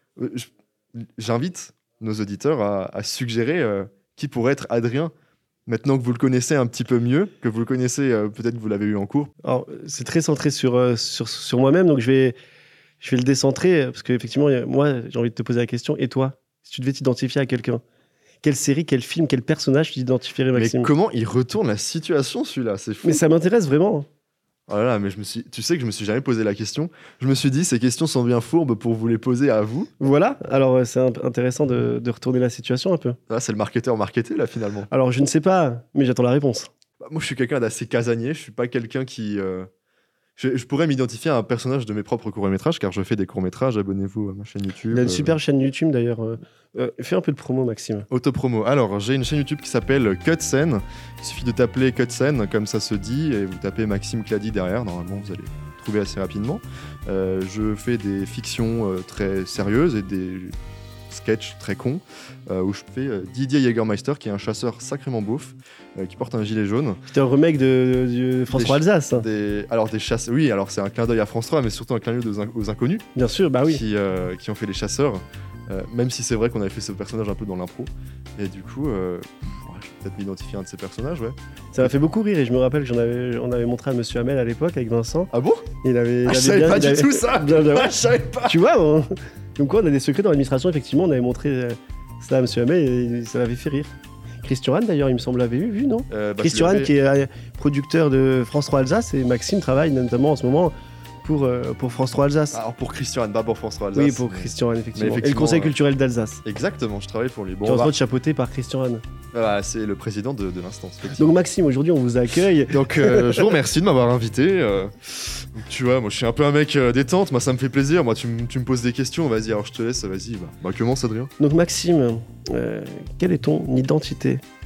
Euh, je- J'invite nos auditeurs à, à suggérer euh, qui pourrait être Adrien. Maintenant que vous le connaissez un petit peu mieux, que vous le connaissez, euh, peut-être que vous l'avez eu en cours. Alors, c'est très centré sur, euh, sur, sur moi-même, donc je vais, je vais le décentrer, euh, parce qu'effectivement, moi, j'ai envie de te poser la question. Et toi, si tu devais t'identifier à quelqu'un, quelle série, quel film, quel personnage tu t'identifierais, Mais Maxime comment il retourne la situation, celui-là C'est fou. Mais ça m'intéresse vraiment. Oh là là, mais je me suis, tu sais que je me suis jamais posé la question. Je me suis dit, ces questions sont bien fourbes pour vous les poser à vous. Voilà, alors euh, c'est un- intéressant de, de retourner la situation un peu. Là, Ah, c'est le marketeur marketé, là, finalement. Alors, je ne sais pas, mais j'attends la réponse. Bah, moi, je suis quelqu'un d'assez casanier. Je suis pas quelqu'un qui. euh, Je, je pourrais m'identifier à un personnage de mes propres courts-métrages, car je fais des courts-métrages. Abonnez-vous à ma chaîne YouTube. Il a euh, une super chaîne YouTube d'ailleurs. euh, euh, fais un peu de promo, Maxime. Autopromo. Alors, j'ai une chaîne YouTube qui s'appelle Cutscene. Il suffit de taper Cutscene, comme ça se dit, et vous tapez Maxime Clady derrière. Normalement, vous allez trouver assez rapidement. Euh, je fais des fictions euh, très sérieuses et des sketchs très cons, euh, où je fais euh, Didier Jägermeister, qui est un chasseur sacrément beauf, euh, qui porte un gilet jaune. C'était un remake de, de- de François Alsace, hein. Des... Alors, des chasseurs... Oui, alors c'est un clin d'œil à France 3, mais surtout un clin d'œil aux, in- aux inconnus bien sûr, bah oui. qui, euh, qui ont fait les chasseurs. euh, même si c'est vrai qu'on avait fait ce personnage un peu dans l'impro. Et du coup, euh, ouais, je vais peut-être m'identifier à un de ces personnages, ouais. Ça m'a fait beaucoup rire et je me rappelle que j'en avais, on avait montré à Monsieur Hamel à l'époque avec Vincent. Ah bon Il avait, il Ah, Je avait savais bien- pas il du avait- tout ça Bien, bien, ouais. Ah, Je savais pas Tu vois, on- comme quoi on a des secrets dans l'administration, effectivement, on avait montré euh, ça à Monsieur Hamel et ça l'avait fait rire. Christian Hahn, d'ailleurs, il me semble, l'avait eu, vu, non Euh, bah, Christian je Hahn, l'avais- qui est euh, producteur de France 3 Alsace, et Maxime travaille notamment en ce moment pour, euh, pour France 3 Alsace. Ah, Alors pour Christian Hahn, pas pour François Alsace. oui, pour mais- Christian Hahn, effectivement. Et le effectivement, Conseil euh, culturel d'Alsace. Exactement, je travaille pour lui. qui est Bon, en bah, train de chapeauté par Christian Hahn. voilà, c'est le président de, de l'instance. Donc, effectivement. Maxime, aujourd'hui, on vous accueille. Donc, euh, je vous remercie de m'avoir invité. euh. Donc, tu vois, moi je suis un peu un mec euh, détente, moi ça me fait plaisir. Moi tu, m- tu me poses des questions, vas-y, alors je te laisse, vas-y. Bah, bah commence Adrien. Donc, Maxime, euh, quelle est ton identité